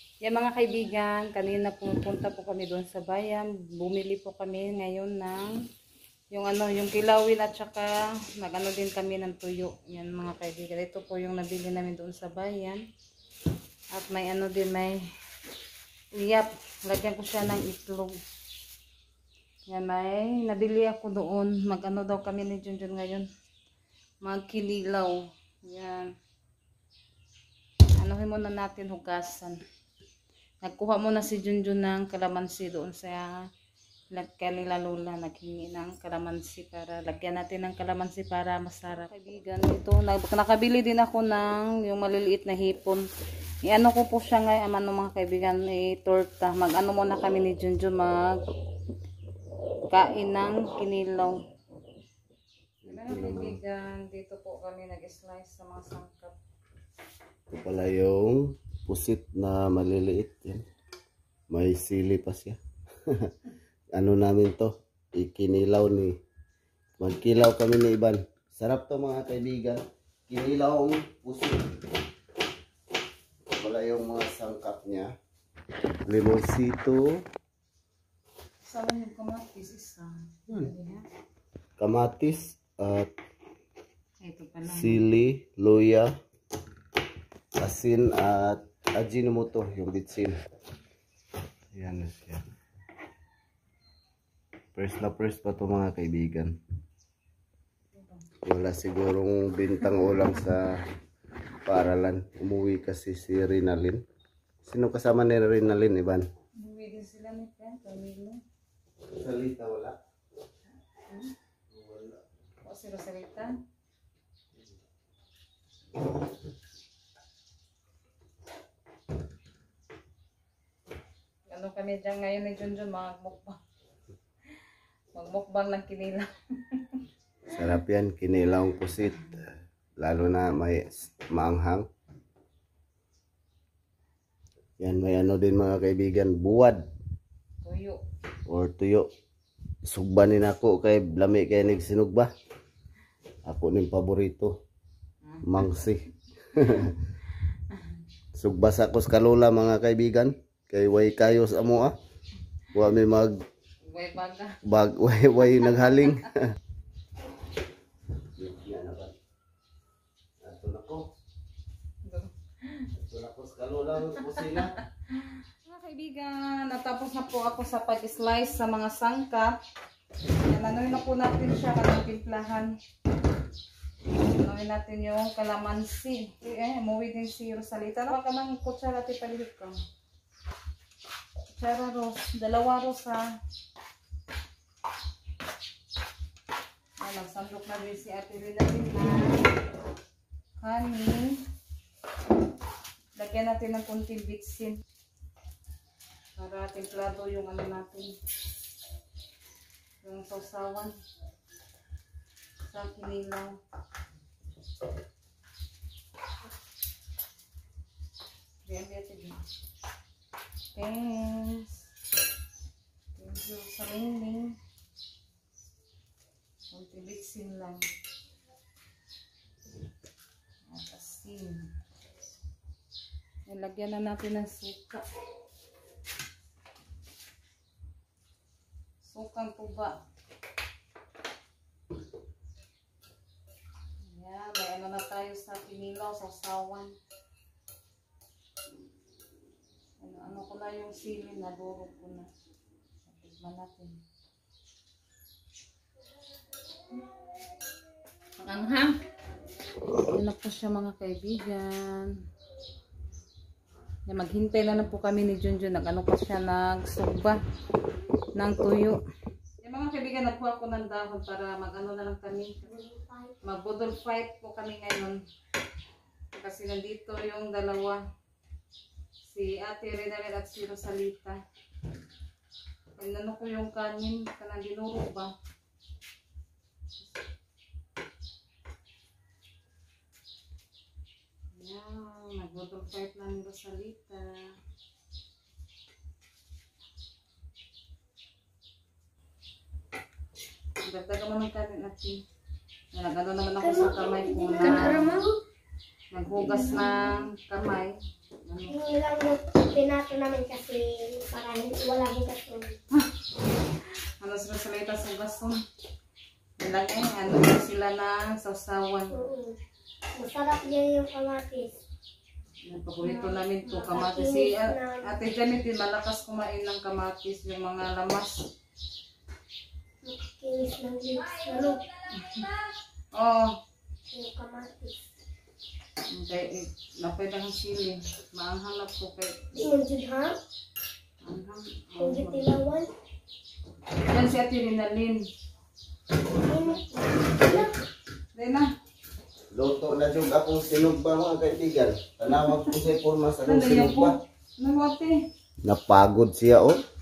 Yan mga kaibigan, kanina pumunta po kami doon sa bayan. Bumili po kami ngayon ng yung ano, yung kilawin at saka nagano din kami ng tuyo. Yan mga kaibigan. Ito po yung nabili namin doon sa bayan. At may ano din, may liyap. Lagyan ko siya ng itlog. Yan may nabili ako doon. Mag-ano daw kami ni Junjun ngayon magkinilaw. Yan. Anuhin muna natin hugasan. Nagkuha muna si Junjun ng kalamansi doon sa kanila lula. Naghingi ng kalamansi para lagyan natin ng kalamansi para masarap. Kaibigan, ito. Nakabili din ako ng yung maliliit na hipon. I-ano ko po siya ngayon, ano mga kaibigan, i-torta. Mag-ano muna kami ni Junjun mag kain ng kinilaw. Mga kaibigan, dito po kami nag-slice sa mga sangkap. Ito pala yung pusit na maliliit. Yan. May sili pa siya. ano namin to? Ikinilaw ni. Magkilaw kami ni Iban. Sarap to mga kaibigan. Kinilaw ang pusit. Ito pala yung mga sangkap niya. Limonsito. Sama yung kamatis isa. Hmm. Ayan. Kamatis. At sili, luya, asin at ajinomoto yung bitsin. Yan na siya. First na first pa to mga kaibigan. Wala sigurong bintang ulam sa paralan. Umuwi kasi si Rinalyn. Sino kasama ni Rinalyn, Iban? Bumili din sila ni Camilo. Salita wala. Si Rosalita. Ano kami dyan ngayon ni Junjun, magmukbang. Magmukbang ng kinila. Sarap yan, kinilawang pusit. Lalo na may maanghang. Yan, may ano din mga kaibigan, buwad Tuyo. or tuyo. Sugbanin ako kay lami kay nagsinugba. Ako ning paborito. Mangsi. Sugbas ako sa kalula mga kaibigan. Kay way kayo sa amo ah. Wa may mag Buhay baga. bag way way naghaling. Ato na ko. Ato na ko sa kalula. Mga kaibigan, natapos na po ako sa pag-slice sa mga sangkap. Yan, na po natin siya kanang timplahan. Anuin natin yung kalamansi. Eh, umuwi din si Rosalita. Ano ka ng kutsara at ipalihit ko? Kutsara ros. Dalawa ros ha. Yan, nagsandok na din si Ate Rina na kanin. Lagyan natin ng kunting bitsin. Para templado yung ano natin. Yung sausawan. Sa kinilaw. Diyan, diyan, diyan. Thanks. Thank you sa mailing. Kunti bitsin lang. At asin. Nilagyan na natin ng suka. Sukang tuba. Ayan, may ano na tayo sa pinilaw, sa sawan. Ano, ano ko na yung sili, nadurog ko na. Tignan natin. Ang anghang. Yan na po siya mga kaibigan. Yan, maghintay na lang po kami ni Junjun. Nag-ano pa siya, nagsugba ng tuyo. Yung mga kaibigan, nagkuha ko ng dahon para mag-ano na lang kami. Mag-budol fight po kami ngayon. Kasi nandito yung dalawa. Si Ate Renalyn at si Rosalita. Inano ko yung kanin, kanang dinuro ba? Yan, nag-budol fight na ni Rosalita. Dagdagan mo ng kanin natin. Nagano naman ako sa kamay ko na maghugas ng kamay. Yung lang pinato namin kasi para hindi wala hugas yung ano sila sa leta sa gason. Nilagay, ano sila na sausawan. Masarap niya yung kamatis. Paborito namin to kamatis. Si uh, Ate Janet malakas kumain ng kamatis, yung mga lamas. Makikinis ng lips. Ano? Oh, Yung kamatis. kay napay ng sili. Maanghang na po kay mo dyan ha? anghang. Kung gitilawan. Yan si Ate Rinalyn. Dahil na. Luto na jud akong sinugba mga kaibigan. Tanawag ko sa forma sa akong Nandaya po. sinugba. Ano mo ate? Napagod siya oh.